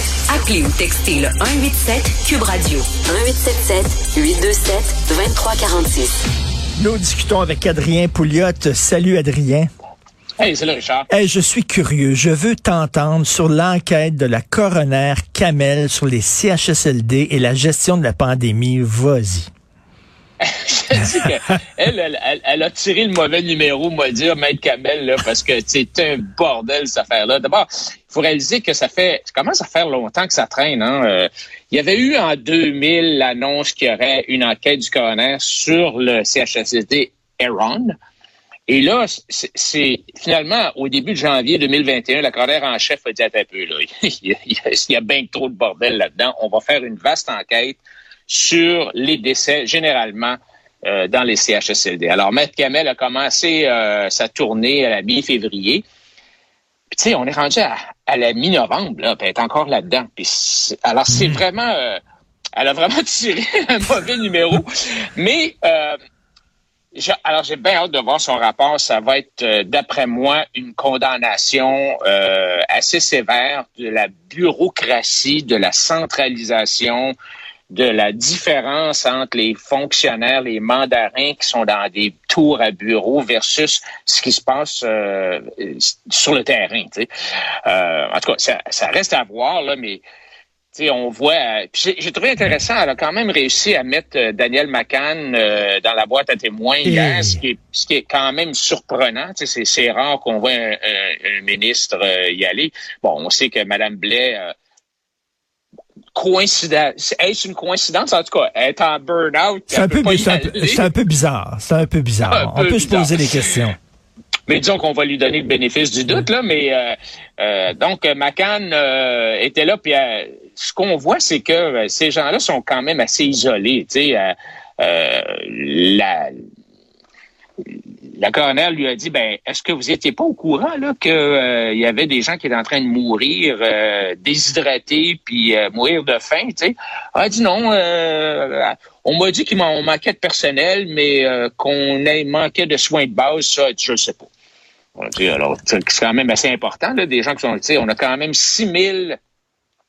Appelez ou textez le 187 Cube Radio 1877 827 2346. Nous discutons avec Adrien Pouliot. Salut Adrien. Hey, c'est le Richard. Hey, je suis curieux. Je veux t'entendre sur l'enquête de la coroner Kamel sur les CHSLD et la gestion de la pandémie. Vas-y. elle, elle, a tiré le mauvais numéro, moi dire, Maître Kamel, là, parce que c'est un bordel, cette affaire-là. D'abord, il faut réaliser que ça fait, ça commence à faire longtemps que ça traîne. Hein? Euh, il y avait eu en 2000 l'annonce qu'il y aurait une enquête du coroner sur le CHSLD Aaron. Et là, c'est finalement au début de janvier 2021, la coroner en chef a dit un peu là, il y a, bien trop de bordel là-dedans. On va faire une vaste enquête sur les décès généralement euh, dans les CHSLD. Alors, Maître Kamel a commencé euh, sa tournée à la mi-février. Puis, tu sais, on est rendu à, la mi-novembre, là, puis elle est encore là-dedans. alors, c'est hmm. vraiment... Euh, elle a vraiment tiré un mauvais numéro. Mais... alors, j'ai bien hâte de voir son rapport. Ça va être, d'après moi, une condamnation assez sévère de la bureaucratie, de la centralisation, de la différence entre les fonctionnaires, les mandarins qui sont dans des tours à bureau versus ce qui se passe euh, sur le terrain. Euh, en tout cas, ça, reste à voir, là, mais on voit. J'ai trouvé intéressant, elle a quand même réussi à mettre euh, Daniel McCann dans la boîte à témoins hier, ce qui, est, ce qui est quand même surprenant. C'est rare qu'on voit un, ministre y aller. Bon, on sait que Mme Blais coïncidence. Est-ce une coïncidence? En tout cas, être en burn-out. C'est un, peu, un, peu bizarre. C'est un peu bizarre. On peut se poser des questions. Mais disons qu'on va lui donner le bénéfice du doute, là. Mais euh, euh donc, McCann euh, était là, puis euh, ce qu'on voit, c'est que ces gens-là sont quand même assez isolés. Tu sais, la la coroner lui a dit ben est-ce que vous étiez pas au courant là que euh, y avait des gens qui étaient en train de mourir euh, déshydratés puis euh, mourir de faim tu sais? Elle a dit non on m'a dit qu'il manquait de personnel mais qu'on manquait de soins de base ça je ne sais pas. Alors c'est quand même assez important là, des gens qui sont tu sais on a quand même 6000